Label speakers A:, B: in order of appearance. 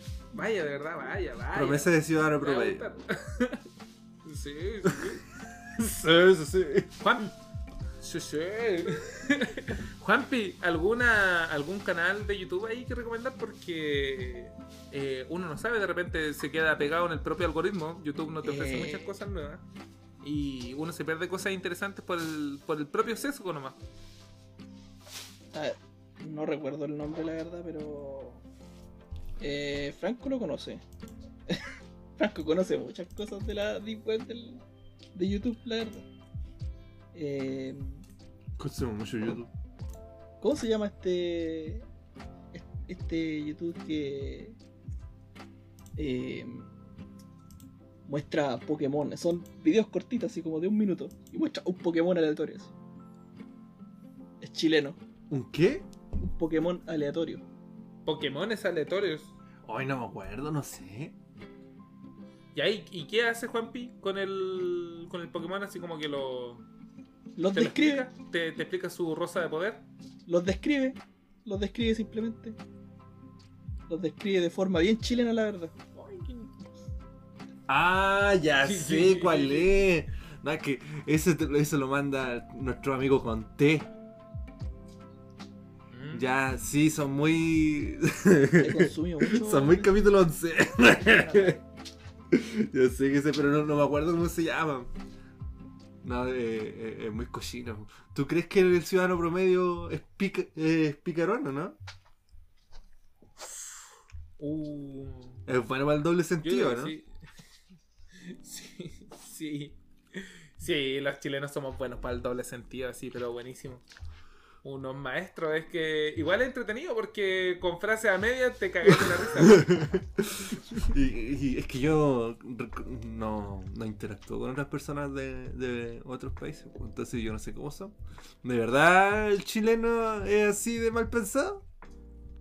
A: Vaya, de verdad, vaya, vaya.
B: Promesa de ciudadano promedio.
A: sí, sí.
B: Sí, sí, sí.
A: Juan, Sí, sí. Juanpi, ¿alguna, ¿algún canal de YouTube ahí que recomendar? Porque eh, uno no sabe, de repente se queda pegado en el propio algoritmo. YouTube no te ofrece
C: Eh.
A: muchas cosas nuevas. Y uno se pierde cosas interesantes por el, por el propio sesgo nomás.
C: A ver, no recuerdo el nombre, la verdad, pero. Eh, Franco lo conoce. Franco conoce muchas cosas de la Deep Web del- de YouTube, la verdad. Eh,
B: Consumo mucho YouTube.
C: ¿Cómo se llama este. Este YouTube que. eh, muestra Pokémon? Son videos cortitos, así como de un minuto. Y muestra un Pokémon aleatorio. así. Es chileno.
B: ¿Un qué?
C: Un Pokémon aleatorio.
A: Pokémones aleatorios.
B: Ay, no me acuerdo, no sé.
A: ¿Y, ahí, ¿Y qué hace Juanpi con el, con el Pokémon? Así como que lo.
C: Los
A: ¿Te lo
C: describe.
A: explica? ¿Te, te explica su rosa de poder?
C: Los describe. Los describe simplemente. Los describe de forma bien chilena, la verdad.
B: Ah, ya
A: Sí,
B: sé
A: sí,
B: cuál
A: sí.
B: es. No, es que ese, eso lo manda nuestro amigo con T.
A: Mm.
B: Ya, sí, son muy.
C: Mucho.
B: son muy capítulo 11. Yo sé que sé, pero no, no me acuerdo cómo se llama. No, eh, eh, es muy cochino. ¿Tú crees que el ciudadano promedio es, pica- es picarón o no?
A: Uh.
B: Es bueno para el doble sentido, ¿no?
A: sí. sí, sí. Sí, los chilenos somos buenos para el doble sentido, así, pero buenísimo. Unos maestros, es que igual es entretenido porque con frases a medias te cagas de la risa.
B: y, y es que yo no, no interactúo con otras personas de, de otros países, pues, entonces yo no sé cómo son. ¿De verdad el chileno es así de mal pensado?